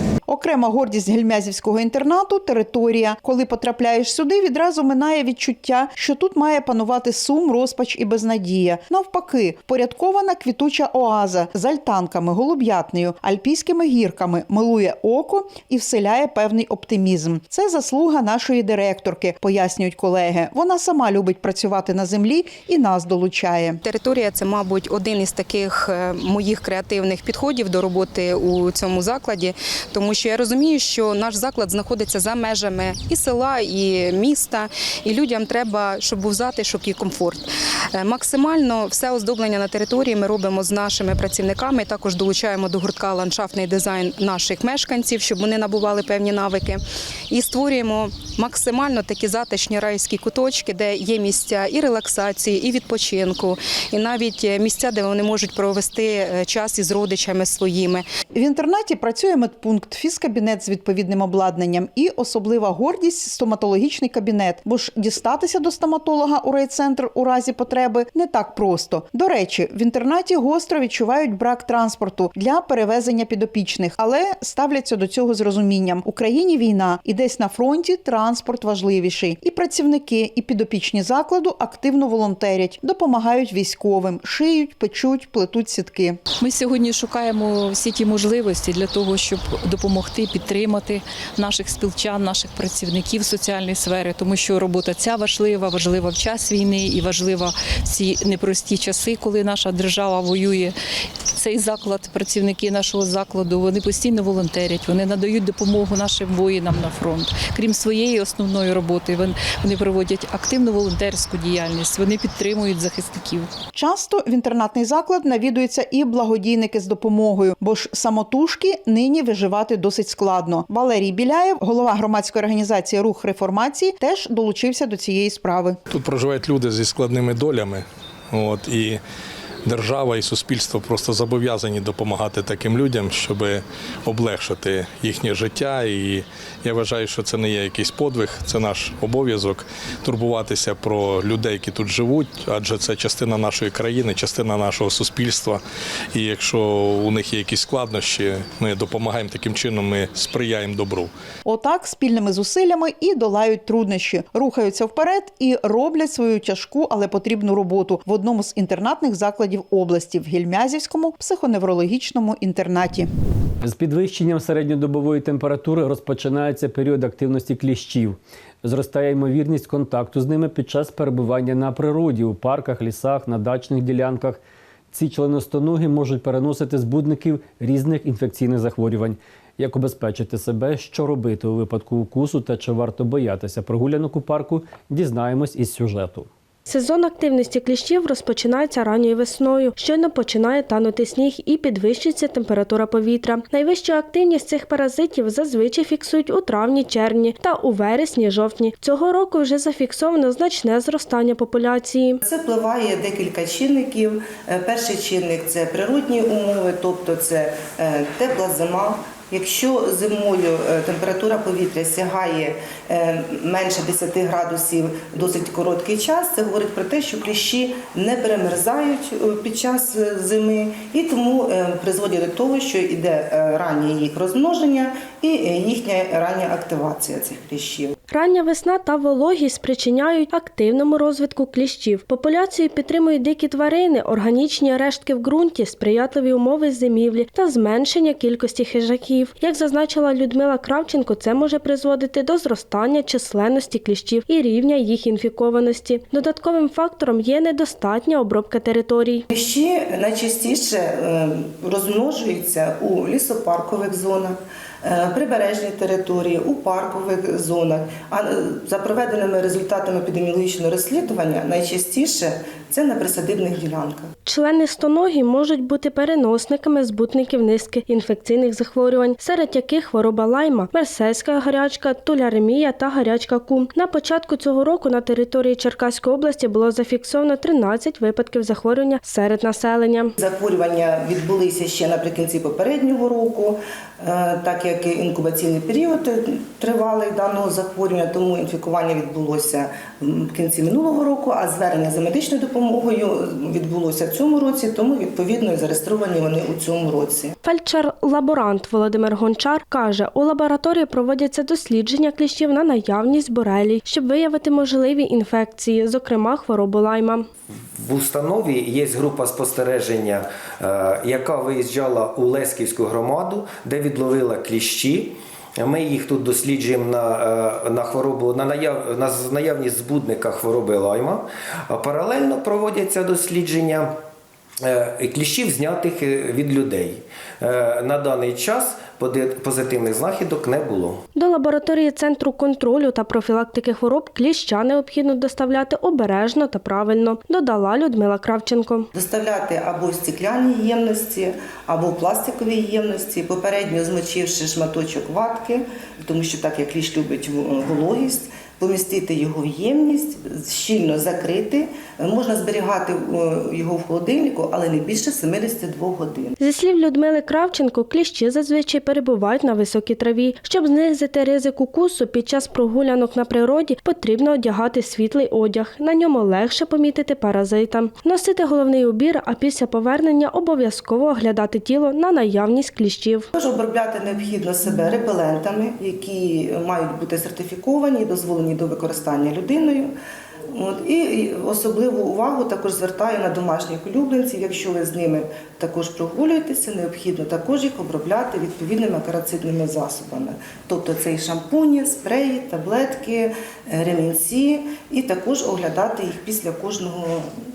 Окрема гордість гельмязівського інтернату територія. Коли потрапляєш сюди, відразу минає відчуття, що тут має панувати сум, розпач і безнадія. Навпаки, впорядкована квітуча оаза з альтанками, голуб'ятнею, альпійськими гірками милує око і вселяє певний оптимізм. Це заслуга нашої директорки, пояснюють колеги. Вона сама любить працювати на землі і нас долучає. Територія це, мабуть, один із таких е, моїх креативних підходів до роботи у цьому закладі, тому що я розумію, що наш заклад знаходиться за межами і села, і міста, і людям треба, щоб був затишок і комфорт. Е, Максимально все оздоблення на території ми робимо з нашими працівниками. Також долучаємо до гуртка ландшафтний дизайн наших мешканців, щоб вони набували певні навики. І створюємо максимально такі затишні райські куточки, де є місця і релаксації, і відпочинку, і навіть е, місця, де вони можуть провести е, час із родичами своїми. В інтернаті працює медпункт, фізкабінет з відповідним обладнанням і особлива гордість стоматологічний кабінет. Бо ж дістатися до стоматолога у райцентр у разі потреби не так просто. До речі, в інтернаті гостро відчувають брак транспорту для перевезення підопічних, але ставляться до цього з розумінням. Україні війна і десь на фронті транспорт важливіший. І працівники, і підопічні закладу активно волонтерять, допомагають військовим, шиють, печуть, плетуть сітки. Ми сьогодні шукаємо всі ті можливості для того, щоб допомогти підтримати наших спілчан, наших працівників соціальної сфери, тому що робота ця важлива, важлива в час війни і важлива в ці непрості часи, коли наша держава воює. Цей заклад, працівники нашого закладу, вони постійно волонтерять, вони надають допомогу нашим воїнам на фронт. Крім своєї основної роботи, вони проводять активну волонтерську діяльність, вони підтримують захисників. Часто в інтернатний заклад навідуються і благодійники з допомогою, бо ж самотужки нині виживати досить складно. Валерій Біляєв, голова громадської організації Рух реформації, теж долучився до цієї справи. Тут проживають люди зі складними долями. От, і держава і суспільство просто зобов'язані допомагати таким людям, щоб облегшити їхнє життя. І я вважаю, що це не є якийсь подвиг, це наш обов'язок турбуватися про людей, які тут живуть, адже це частина нашої країни, частина нашого суспільства. І якщо у них є якісь складнощі, ми допомагаємо таким чином, ми сприяємо добру. Отак спільними зусиллями і долають труднощі, рухаються вперед і роблять свою тяжку, але потрібну роботу в одному з інтернатних закладів області в Гільмязівському психоневрологічному інтернаті. З підвищенням середньодобової температури розпочинається період активності кліщів. Зростає ймовірність контакту з ними під час перебування на природі, у парках, лісах, на дачних ділянках. Ці членостоноги можуть переносити збудників різних інфекційних захворювань. Як обезпечити себе, що робити у випадку укусу та чи варто боятися прогулянок у парку, дізнаємось із сюжету. Сезон активності кліщів розпочинається ранньою весною. Щойно починає танути сніг і підвищується температура повітря. Найвищу активність цих паразитів зазвичай фіксують у травні-червні та у вересні-жовтні. Цього року вже зафіксовано значне зростання популяції. Це впливає декілька чинників. Е, Перший чинник це природні умови, тобто це е, тепла зима. Якщо зимою е, температура повітря сягає е, менше 10 градусів досить короткий час, це говорить про те, що кліщі не перемерзають е, під час зими і тому призводять до того, що йде раннє їх розмноження і їхня рання активація цих кліщів. Рання весна та вологість спричиняють активному розвитку кліщів. Популяцію підтримують дикі тварини, органічні рештки в ґрунті, сприятливі умови зимівлі та зменшення кількості хижаків. Як зазначила Людмила Кравченко, це може призводити до зростання численності кліщів і рівня їх інфікованості. Додатковим фактором є недостатня обробка територій. Кліщі найчастіше е, розмножуються у лісопаркових зонах, е, прибережній території, у паркових зонах. А е, за проведеними результатами епідеміологічного розслідування найчастіше це на присадибних ділянках. Члени стоногі можуть бути переносниками збутників низки інфекційних захворювань, серед яких хвороба лайма, мерсейська гарячка, туляремія та гарячка кум. На початку цього року на території Черкаської області було зафіксовано 13 випадків захворювання серед населення. Захворювання відбулися ще наприкінці попереднього року, е, так як інкубаційний період тривалий даного захворювання, тому інфікування відбулося в кінці минулого року, а звернення за медичною допомогою відбулося в цьому році, тому відповідно і зареєстровані вони у цьому році. Фельдшер-лаборант Володимир Гончар каже, у лабораторії проводяться дослідження кліщів на наявність борелій, щоб виявити можливі інфекції, зокрема хворобу лайма. В установі є група спостереження, е, яка виїжджала у Лесківську громаду, де відловила кліщі. Ми їх тут досліджуємо на, е, на хворобу на наяв на наявність збудника хвороби лайма. Паралельно проводяться дослідження е, кліщів, знятих е, від людей. На даний час позитивних знахідок не було. До лабораторії Центру контролю та профілактики хвороб кліща необхідно доставляти обережно та правильно, додала Людмила Кравченко. Доставляти або в стеклянній ємності, або в пластиковій ємності, попередньо змочивши шматочок ватки, тому що так як кліщ любить вологість, помістити його в ємність, щільно закрити. Можна зберігати е, його в холодильнику, але не більше 72 годин. Зі слів Людмили Кравченко, кліщі зазвичай перебувають на високій траві. Щоб знизити ризик укусу під час прогулянок на природі, потрібно одягати світлий одяг. На ньому легше помітити паразита. Носити головний убір, а після повернення обов'язково оглядати тіло на наявність кліщів. Також обробляти необхідно себе репелентами, які мають бути сертифіковані і дозволені до використання людиною. От, і особливу увагу також звертаю на домашніх улюбленців. Якщо ви з ними також прогулюєтеся, необхідно також їх обробляти відповідними карацидними засобами. Тобто це і шампуні, спреї, таблетки, е, ремінці, і також оглядати їх після кожного